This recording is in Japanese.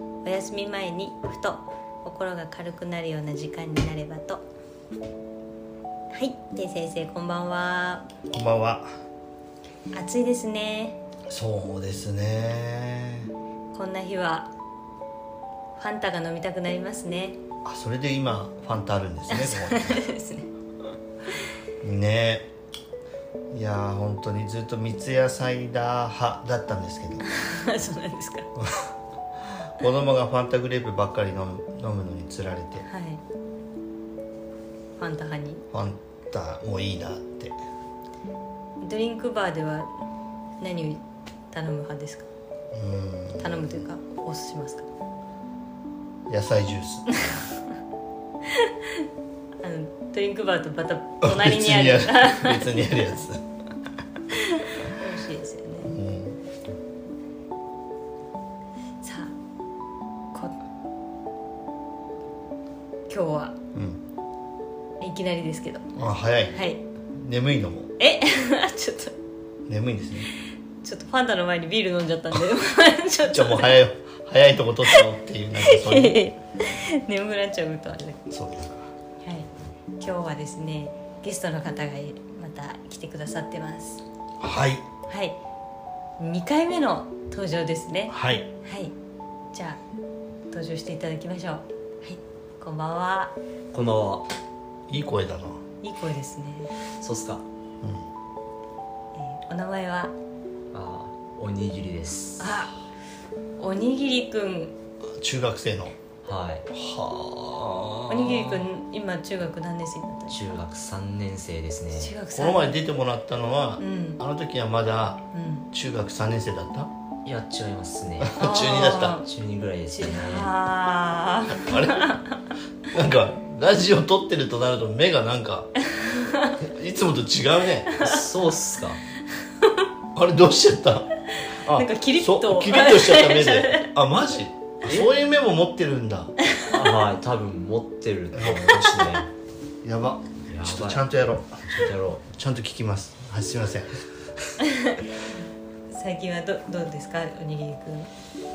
お休み前にふと心が軽くなるような時間になればとはいペイ先生こんばんはこんばんは。暑いですねそうですね。こんな日はファンタが飲みたくなりますね あ、それで今ファンタあるんですね。こですね こにね。いやー本当にずっと三ツ矢サイダー派だったんですけどそうなんですかは子供がファンタグレープばっかり飲む飲むのにつられていファンタ派にファンタもういいなってドリンクバーでは何を頼む派ですかう頼むというかおすしますかん野菜ジュースあのドリンクバーとまた 隣にある別にある別にあるやつ、美味しいですよねうん、さあこ今日はうん、いきなりですけどあ早いはい眠いのもえ ちょっと眠いんですねちょっとパンダの前にビール飲んじゃったんで ちょっじゃあもう早い早いとこ取っちゃおうっていうなんかそういうと 眠くなっちゃうとあれだけどそうですかはい、今日はですねゲストの方がまた来てくださってますはいはい2回目の登場ですねはいはいじゃあ登場していただきましょうはいこんばんはこんばんはいい声だな。いい声ですね、そうっすかうえーお名前はあーおにぎりですあおにぎりくんん。中学生の。ははいあおにぎりく。ん今中学何年生だったんです中学3年生ですね中学こ生の前出てもらったのは、うんあの時はまだうん中学三年生だった。いや違いますねあー 中二だった中2ぐらいですねあー あれ。なんかラジオ撮ってるとなると目がなん か。いつもと違うね。そうっすかあれどうしちゃった。あなんかキリッとそうキリッとしちゃ った目で。あマジ。そういう目も持ってるんだ。あはい多分持ってると思いますねやばやば。いちょっとちゃんとやろう。ちょっとやろちゃんと聞きます。はいすみません。最近はどどうですかおにぎりくんう